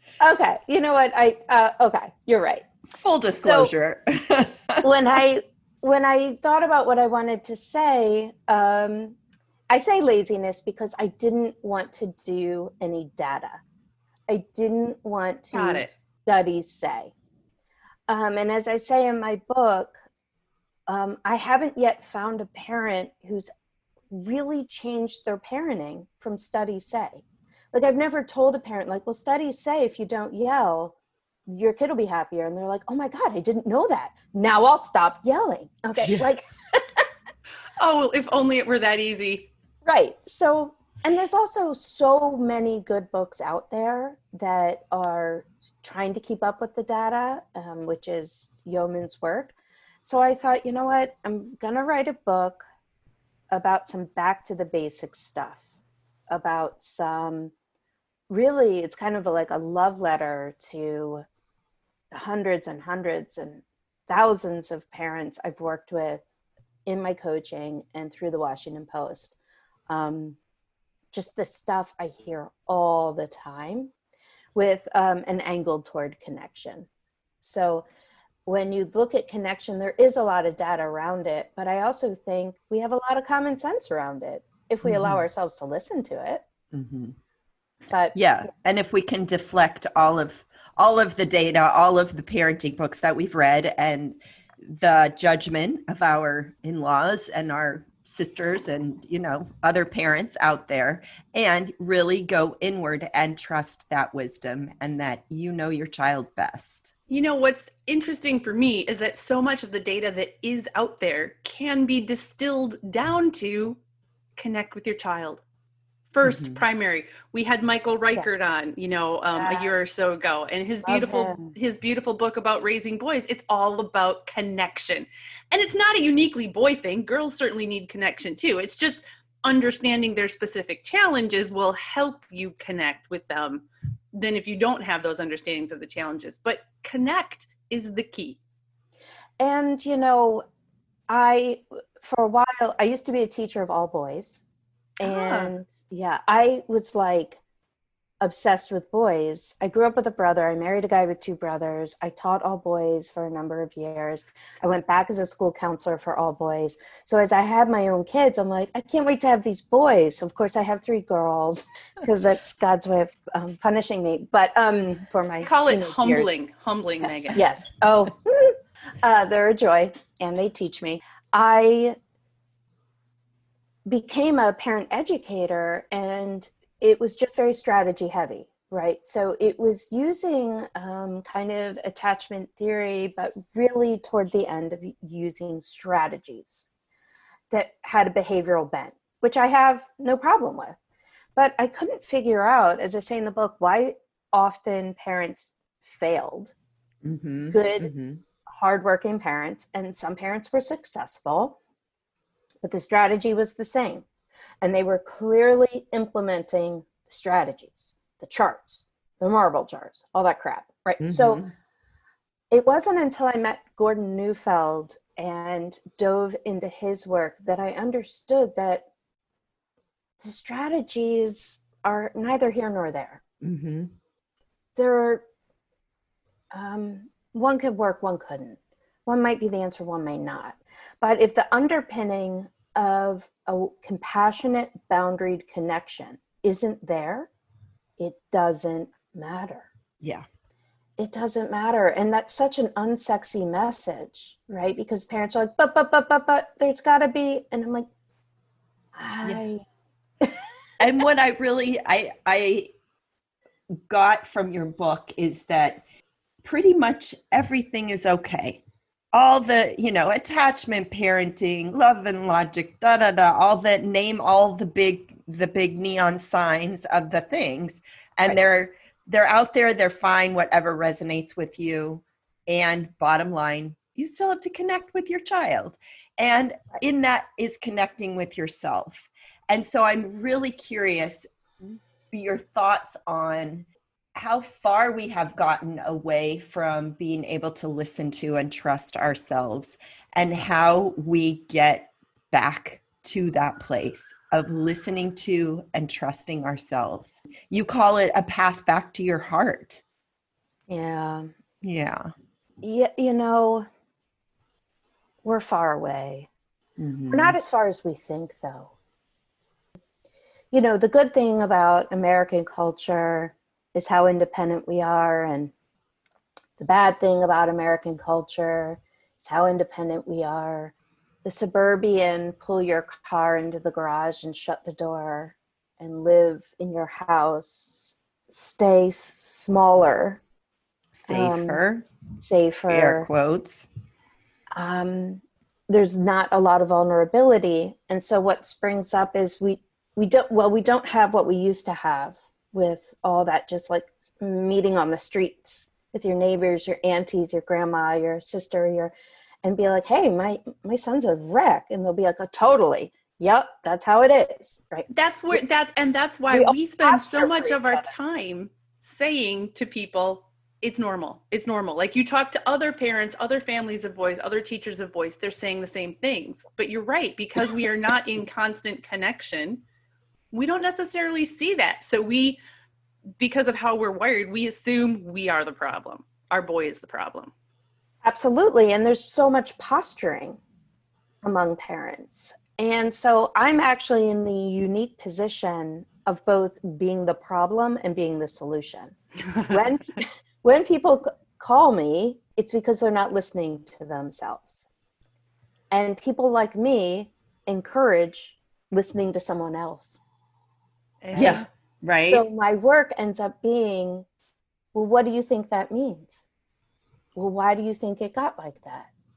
Okay, you know what? I uh, okay, you're right. Full disclosure. So, when I when I thought about what I wanted to say, um, I say laziness because I didn't want to do any data. I didn't want to studies say. Um, and as I say in my book, um, I haven't yet found a parent who's really changed their parenting from studies say. Like I've never told a parent, like, well, studies say if you don't yell, your kid will be happier. And they're like, oh my God, I didn't know that. Now I'll stop yelling. Okay. Yeah. Like, oh, if only it were that easy. Right. So, and there's also so many good books out there that are trying to keep up with the data, um, which is yeoman's work. So I thought, you know what, I'm going to write a book about some back to the basics stuff, about some really, it's kind of like a love letter to hundreds and hundreds and thousands of parents I've worked with in my coaching and through the Washington Post. Um, just the stuff I hear all the time with um, an angle toward connection. So when you look at connection, there is a lot of data around it, but I also think we have a lot of common sense around it if we mm-hmm. allow ourselves to listen to it. Mm-hmm. But yeah, and if we can deflect all of all of the data, all of the parenting books that we've read, and the judgment of our in-laws and our sisters and you know other parents out there and really go inward and trust that wisdom and that you know your child best. You know what's interesting for me is that so much of the data that is out there can be distilled down to connect with your child 1st mm-hmm. primary. We had michael reichert yes. on you know um, yes. a year or so ago and his beautiful his beautiful book about raising boys it's all about connection. And it's not a uniquely boy thing. Girls certainly need connection too. It's just understanding their specific challenges will help you connect with them than if you don't have those understandings of the challenges. But connect is the key. And you know i for a while i used to be a teacher of all boys and yeah i was like obsessed with boys. I grew up with a brother. I married a guy with two brothers. I taught all boys for a number of years. I went back as a school counselor for all boys. So as i had my own kids i'm like i can't wait to have these boys. So of course i have three girls because that's god's way of um, punishing me. But um for my call it humbling years. humbling yes. meghan. yes. Oh uh, they're a joy and they teach me. I became a parent educator and it was just very strategy heavy right? So it was using um, kind of attachment theory, but really toward the end of using strategies that had a behavioral bent, which I have no problem with. But I couldn't figure out, as I say in the book, why often parents failed. Mm-hmm. Good, mm-hmm. hardworking parents, and some parents were successful, but the strategy was the same. And they were clearly implementing the strategies, the charts, the marble charts, all that crap, right? Mm-hmm. So it wasn't until I met Gordon Neufeld and dove into his work that I understood that the strategies are neither here nor there. Mm-hmm. There are, um, one could work, one couldn't. One might be the answer, one may not. But if the underpinning of a compassionate, boundaried connection isn't there, it doesn't matter. Yeah. It doesn't matter. And that's such an unsexy message, right? Because parents are like, but, but, but, but, but, there's got to be. And I'm like, I. Yeah. and what I really, I, I got from your book is that pretty much everything is okay all the you know attachment parenting love and logic da da da all the name all the big the big neon signs of the things. And right. they're they're out there they're fine whatever resonates with you. And bottom line you still have to connect with your child. And in that is connecting with yourself. And so i'm really curious your thoughts on how far we have gotten away from being able to listen to and trust ourselves and how we get back to that place of listening to and trusting ourselves. You call it a path back to your heart. Yeah. Yeah. Yeah, you know, we're far away. Mm-hmm. We're not as far as we think, though. You know, the good thing about American culture is how independent we are and the bad thing about american culture is how independent we are. The suburban pull your car into the garage and shut the door and live in your house. Stay smaller. Safer. Um, safer. Air quotes. Um, there's not a lot of vulnerability. And so what springs up is we we don't well we don't have what we used to have with all that just like meeting on the streets with your neighbors your aunties your grandma your sister your and be like hey my my son's a wreck and they'll be like oh, totally. Yep that's how it is right? That's where that and that's why we, we spend so much of our time saying to people it's normal. It's normal. Like you talk to other parents other families of boys other teachers of boys they're saying the same things. But you're right because we are not in constant connection we don't necessarily see that. So we, because of how we're wired, we assume we are the problem. Our boy is the problem. Absolutely. And there's so much posturing among parents. And so I'm actually in the unique position of both being the problem and being the solution. when when people call me, it's because they're not listening to themselves. And people like me encourage listening to someone else. And yeah, right. So my work ends up being, well, what do you think that means? Well, why do you think it got like that?